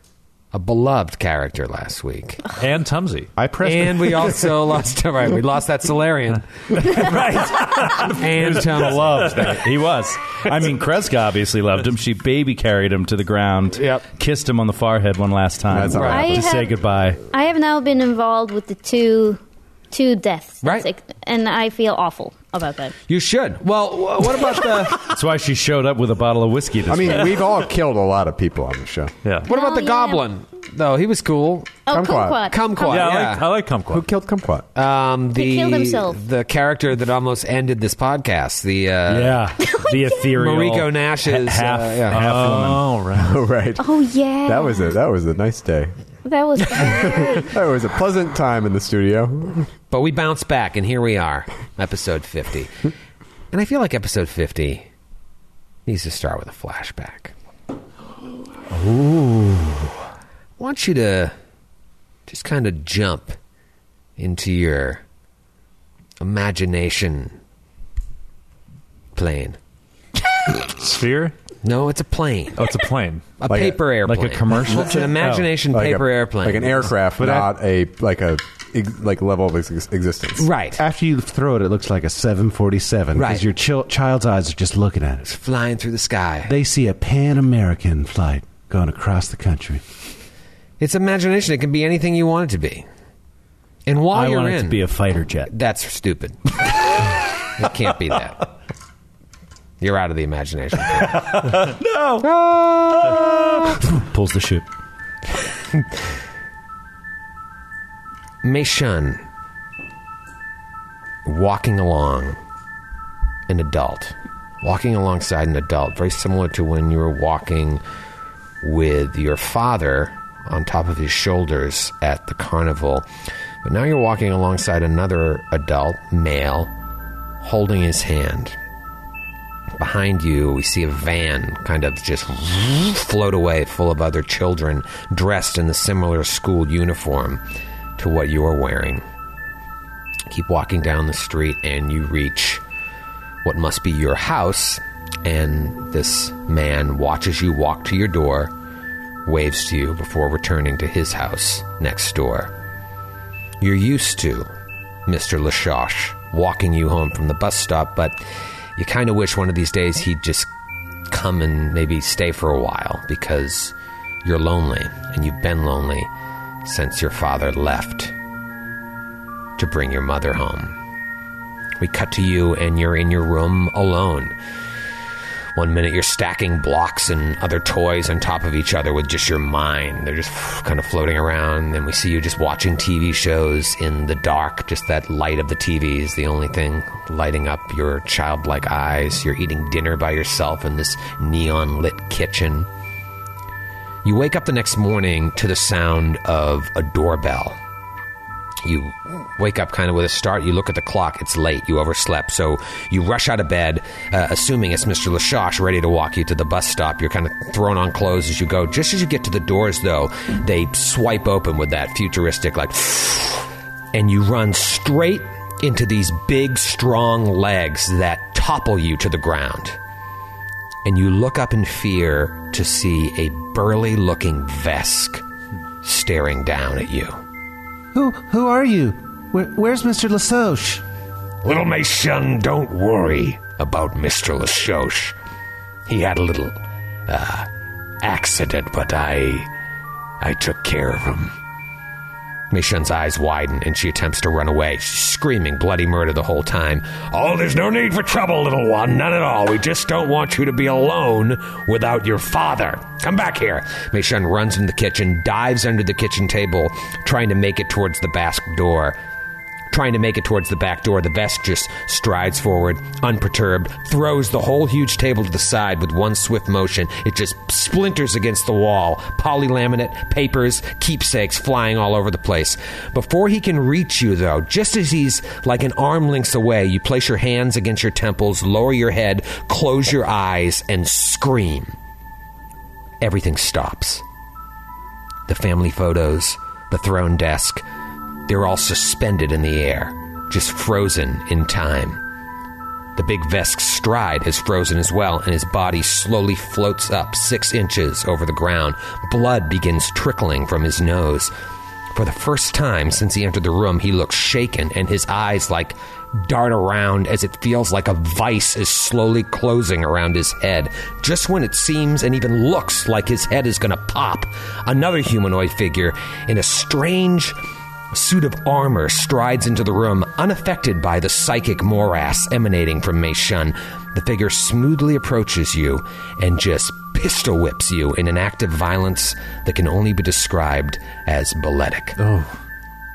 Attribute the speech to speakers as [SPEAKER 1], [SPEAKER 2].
[SPEAKER 1] a beloved character last week,
[SPEAKER 2] and Tumsy.
[SPEAKER 3] I pressed.
[SPEAKER 1] and we also lost. All right, we lost that Solarian. right, and um, Tom
[SPEAKER 4] loves that. He was. I mean, Kreska obviously loved him. She baby carried him to the ground.
[SPEAKER 1] Yep.
[SPEAKER 4] Kissed him on the forehead one last time
[SPEAKER 3] That's all right.
[SPEAKER 5] I
[SPEAKER 4] to say
[SPEAKER 5] have-
[SPEAKER 4] goodbye.
[SPEAKER 5] I have now been involved with the two two deaths.
[SPEAKER 1] Right.
[SPEAKER 5] Like- and I feel awful about that.
[SPEAKER 1] You should. Well, wh- what about the
[SPEAKER 4] That's why she showed up with a bottle of whiskey. This
[SPEAKER 6] I mean,
[SPEAKER 4] time.
[SPEAKER 6] we've all killed a lot of people on the show.
[SPEAKER 2] Yeah.
[SPEAKER 1] what about
[SPEAKER 5] Oh,
[SPEAKER 1] the
[SPEAKER 5] yeah.
[SPEAKER 1] goblin? Though he was cool.
[SPEAKER 5] Oh,
[SPEAKER 6] Kumquat.
[SPEAKER 5] kumquat.
[SPEAKER 1] Kumquat.
[SPEAKER 2] Yeah,
[SPEAKER 1] Yeah.
[SPEAKER 2] I like, I like Kumquat.
[SPEAKER 6] Who killed Kumquat?
[SPEAKER 1] Um, the
[SPEAKER 5] killed himself.
[SPEAKER 1] the character that almost ended this podcast. The uh,
[SPEAKER 4] Oh, yeah, the ethereal
[SPEAKER 1] Mariko Nash's,
[SPEAKER 4] half,
[SPEAKER 1] uh, yeah.
[SPEAKER 4] half woman.
[SPEAKER 2] Oh, right.
[SPEAKER 6] Oh, right.
[SPEAKER 5] Oh yeah.
[SPEAKER 6] That was a that was a nice day.
[SPEAKER 5] that was
[SPEAKER 6] That was a pleasant time in the studio.
[SPEAKER 1] But we bounced back, and here we are, episode 50. and I feel like episode 50 needs to start with a flashback. Ooh. I want you to just kind of jump into your imagination plane.
[SPEAKER 2] Sphere?
[SPEAKER 1] No, it's a plane.
[SPEAKER 2] Oh, it's a plane.
[SPEAKER 1] A
[SPEAKER 6] Like a- Oh,
[SPEAKER 1] paper airplane.
[SPEAKER 4] like a commercial
[SPEAKER 1] It's an
[SPEAKER 4] jet?
[SPEAKER 1] imagination
[SPEAKER 6] Like a-
[SPEAKER 1] paper airplane.
[SPEAKER 6] like an aircraft, not a like a ex- like level of ex- existence.
[SPEAKER 1] Right.
[SPEAKER 3] After you throw it, it looks like a 747 because
[SPEAKER 1] Right.
[SPEAKER 3] your chil- child's eyes are just looking at it.
[SPEAKER 1] Flying through the sky.
[SPEAKER 3] They see a Pan American flight going across the country.
[SPEAKER 1] It's imagination. It can be anything you want it to be. And while
[SPEAKER 4] I
[SPEAKER 1] you're
[SPEAKER 4] want
[SPEAKER 1] in,
[SPEAKER 4] it to be a fighter jet.
[SPEAKER 1] that's stupid. it can't be that. You're out of the imagination.
[SPEAKER 4] Pulls the chute.
[SPEAKER 1] Meishun walking along an adult, walking alongside an adult, very similar to when you were walking with your father on top of his shoulders at the carnival. But now you're walking alongside another adult, male, holding his hand. Behind you, we see a van kind of just float away full of other children dressed in the similar school uniform to what you're wearing. Keep walking down the street, and you reach what must be your house. And this man watches you walk to your door, waves to you before returning to his house next door. You're used to Mr. Lashosh walking you home from the bus stop, but you kind of wish one of these days he'd just come and maybe stay for a while because you're lonely and you've been lonely since your father left to bring your mother home. We cut to you, and you're in your room alone. One minute you're stacking blocks and other toys on top of each other with just your mind. They're just kind of floating around, and we see you just watching TV shows in the dark. Just that light of the TV is the only thing lighting up your childlike eyes. You're eating dinner by yourself in this neon lit kitchen. You wake up the next morning to the sound of a doorbell. You wake up kind of with a start. You look at the clock. It's late. You overslept. So you rush out of bed, uh, assuming it's Mr. Lashosh ready to walk you to the bus stop. You're kind of thrown on clothes as you go. Just as you get to the doors, though, they swipe open with that futuristic, like, and you run straight into these big, strong legs that topple you to the ground and you look up in fear to see a burly looking Vesk staring down at you.
[SPEAKER 3] Who who are you? Where, where's Mr. Lasoche?
[SPEAKER 1] Little Meishun, don't worry about Mr. Lashosh. He had a little uh, accident, but I I took care of him. Mishun's eyes widen and she attempts to run away, screaming bloody murder the whole time. Oh, there's no need for trouble, little one. None at all. We just don't want you to be alone without your father. Come back here. Mishun runs into the kitchen, dives under the kitchen table, trying to make it towards the back door. Trying to make it towards the back door, the vest just strides forward, unperturbed, throws the whole huge table to the side with one swift motion. It just splinters against the wall, polylaminate, papers, keepsakes flying all over the place. Before he can reach you, though, just as he's like an arm length away, you place your hands against your temples, lower your head, close your eyes, and scream. Everything stops the family photos, the throne desk. They're all suspended in the air, just frozen in time. The big vest's stride has frozen as well, and his body slowly floats up six inches over the ground. Blood begins trickling from his nose. For the first time since he entered the room, he looks shaken, and his eyes like dart around as it feels like a vice is slowly closing around his head. Just when it seems and even looks like his head is going to pop, another humanoid figure in a strange suit of armor strides into the room, unaffected by the psychic morass emanating from Mei Shun. The figure smoothly approaches you and just pistol whips you in an act of violence that can only be described as balletic.